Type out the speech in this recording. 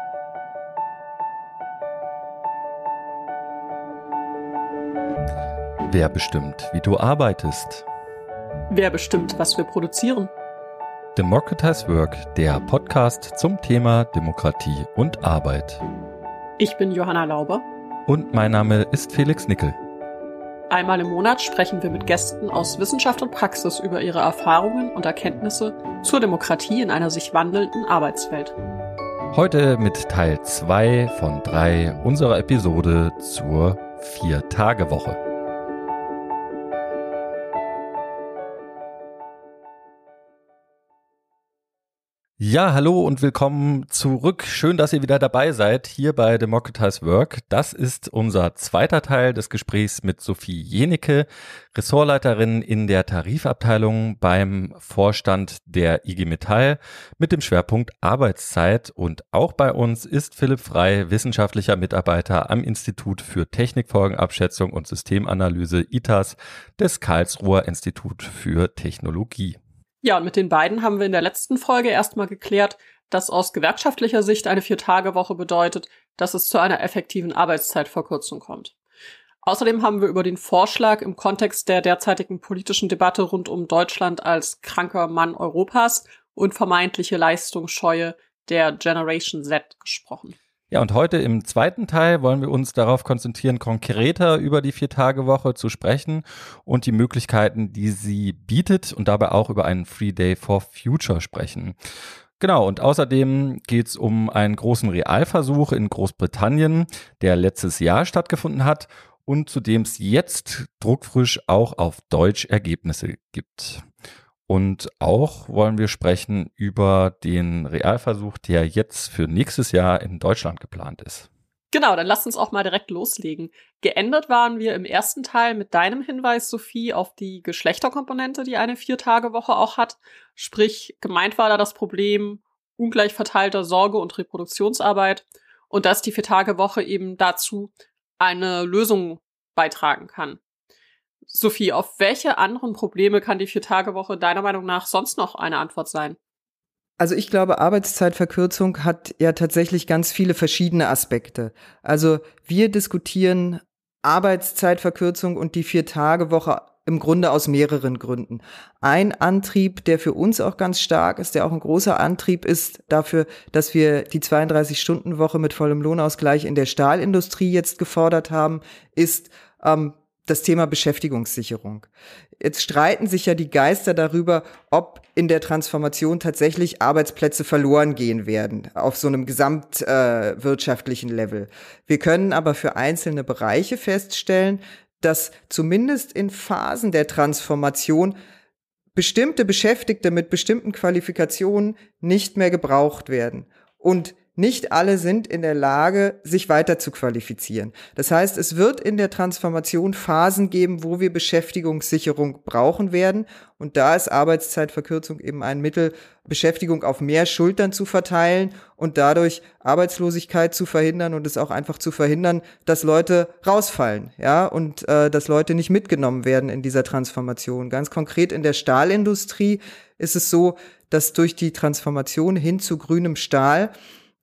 Wer bestimmt, wie du arbeitest? Wer bestimmt, was wir produzieren? Democratize Work, der Podcast zum Thema Demokratie und Arbeit. Ich bin Johanna Lauber. Und mein Name ist Felix Nickel. Einmal im Monat sprechen wir mit Gästen aus Wissenschaft und Praxis über ihre Erfahrungen und Erkenntnisse zur Demokratie in einer sich wandelnden Arbeitswelt. Heute mit Teil 2 von 3 unserer Episode zur Vier-Tage-Woche. Ja, hallo und willkommen zurück. Schön, dass ihr wieder dabei seid hier bei Democratize Work. Das ist unser zweiter Teil des Gesprächs mit Sophie Jenicke, Ressortleiterin in der Tarifabteilung beim Vorstand der IG Metall mit dem Schwerpunkt Arbeitszeit. Und auch bei uns ist Philipp Frei, wissenschaftlicher Mitarbeiter am Institut für Technikfolgenabschätzung und Systemanalyse ITAS des Karlsruher Institut für Technologie. Ja, und mit den beiden haben wir in der letzten Folge erstmal geklärt, dass aus gewerkschaftlicher Sicht eine Vier-Tage-Woche bedeutet, dass es zu einer effektiven Arbeitszeitverkürzung kommt. Außerdem haben wir über den Vorschlag im Kontext der derzeitigen politischen Debatte rund um Deutschland als kranker Mann Europas und vermeintliche Leistungsscheue der Generation Z gesprochen. Ja, und heute im zweiten Teil wollen wir uns darauf konzentrieren, konkreter über die Vier-Tage-Woche zu sprechen und die Möglichkeiten, die sie bietet und dabei auch über einen Free Day for Future sprechen. Genau, und außerdem geht es um einen großen Realversuch in Großbritannien, der letztes Jahr stattgefunden hat und zu dem es jetzt druckfrisch auch auf Deutsch Ergebnisse gibt. Und auch wollen wir sprechen über den Realversuch, der jetzt für nächstes Jahr in Deutschland geplant ist. Genau, dann lass uns auch mal direkt loslegen. Geändert waren wir im ersten Teil mit deinem Hinweis, Sophie, auf die Geschlechterkomponente, die eine Viertagewoche auch hat. Sprich, gemeint war da das Problem ungleich verteilter Sorge- und Reproduktionsarbeit und dass die Viertagewoche eben dazu eine Lösung beitragen kann. Sophie, auf welche anderen Probleme kann die Vier-Tage-Woche deiner Meinung nach sonst noch eine Antwort sein? Also ich glaube, Arbeitszeitverkürzung hat ja tatsächlich ganz viele verschiedene Aspekte. Also wir diskutieren Arbeitszeitverkürzung und die Vier-Tage-Woche im Grunde aus mehreren Gründen. Ein Antrieb, der für uns auch ganz stark ist, der auch ein großer Antrieb ist dafür, dass wir die 32-Stunden-Woche mit vollem Lohnausgleich in der Stahlindustrie jetzt gefordert haben, ist, ähm, das Thema Beschäftigungssicherung. Jetzt streiten sich ja die Geister darüber, ob in der Transformation tatsächlich Arbeitsplätze verloren gehen werden auf so einem gesamtwirtschaftlichen äh, Level. Wir können aber für einzelne Bereiche feststellen, dass zumindest in Phasen der Transformation bestimmte Beschäftigte mit bestimmten Qualifikationen nicht mehr gebraucht werden. Und nicht alle sind in der Lage, sich weiter zu qualifizieren. Das heißt, es wird in der Transformation Phasen geben, wo wir Beschäftigungssicherung brauchen werden. Und da ist Arbeitszeitverkürzung eben ein Mittel, Beschäftigung auf mehr Schultern zu verteilen und dadurch Arbeitslosigkeit zu verhindern und es auch einfach zu verhindern, dass Leute rausfallen, ja, und äh, dass Leute nicht mitgenommen werden in dieser Transformation. Ganz konkret in der Stahlindustrie ist es so, dass durch die Transformation hin zu grünem Stahl